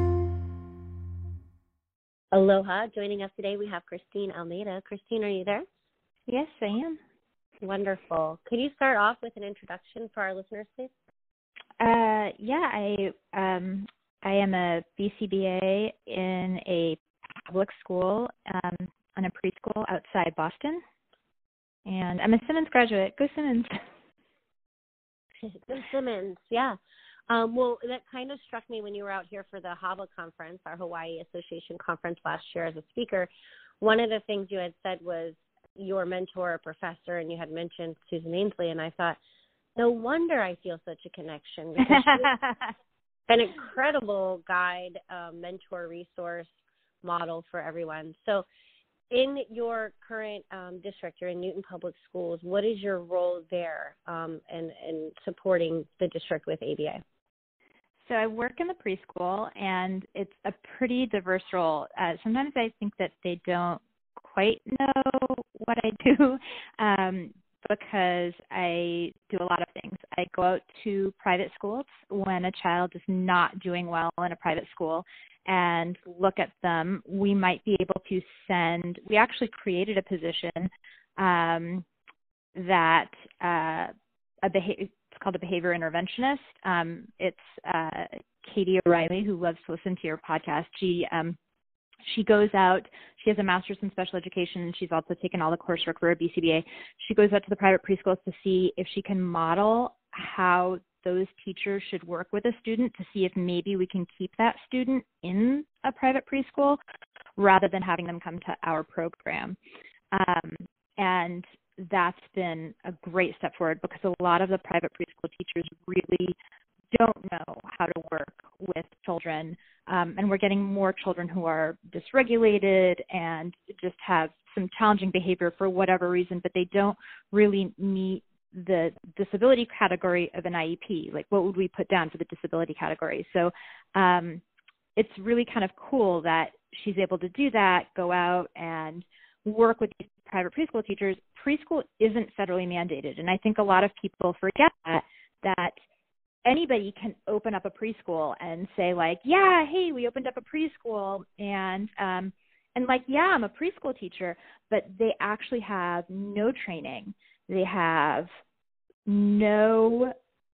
Aloha. Joining us today, we have Christine Almeida. Christine, are you there? Yes, I am. Wonderful. Could you start off with an introduction for our listeners, please? Uh, yeah, I um, I am a BCBA in a public school, um, in a preschool outside Boston, and I'm a Simmons graduate. Go Simmons! Go Simmons! Yeah. Um, well, that kind of struck me when you were out here for the HABA conference, our Hawaii Association conference last year as a speaker. One of the things you had said was your mentor or professor, and you had mentioned Susan Ainsley, and I thought, no wonder I feel such a connection. an incredible guide, um, mentor, resource model for everyone. So, in your current um, district, you're in Newton Public Schools. What is your role there um, in, in supporting the district with ABA? So I work in the preschool, and it's a pretty diverse role. Uh, sometimes I think that they don't quite know what I do um, because I do a lot of things. I go out to private schools when a child is not doing well in a private school and look at them. We might be able to send, we actually created a position um, that uh, a behavior, it's called a behavior interventionist. Um, it's uh, Katie O'Reilly, who loves to listen to your podcast. She um, she goes out she has a master's in special education and she's also taken all the coursework for a. Bcba she goes out to the private preschools to see if she can model how those teachers should work with a student to see if maybe we can keep that student in a private preschool rather than having them come to our program. Um, and that's been a great step forward because a lot of the private preschool teachers really don't know how to work with children. Um, and we're getting more children who are dysregulated and just have some challenging behavior for whatever reason, but they don't really meet the disability category of an IEP. Like, what would we put down for the disability category? So, um, it's really kind of cool that she's able to do that, go out and work with these private preschool teachers. Preschool isn't federally mandated, and I think a lot of people forget that that anybody can open up a preschool and say like yeah hey we opened up a preschool and um and like yeah i'm a preschool teacher but they actually have no training. They have no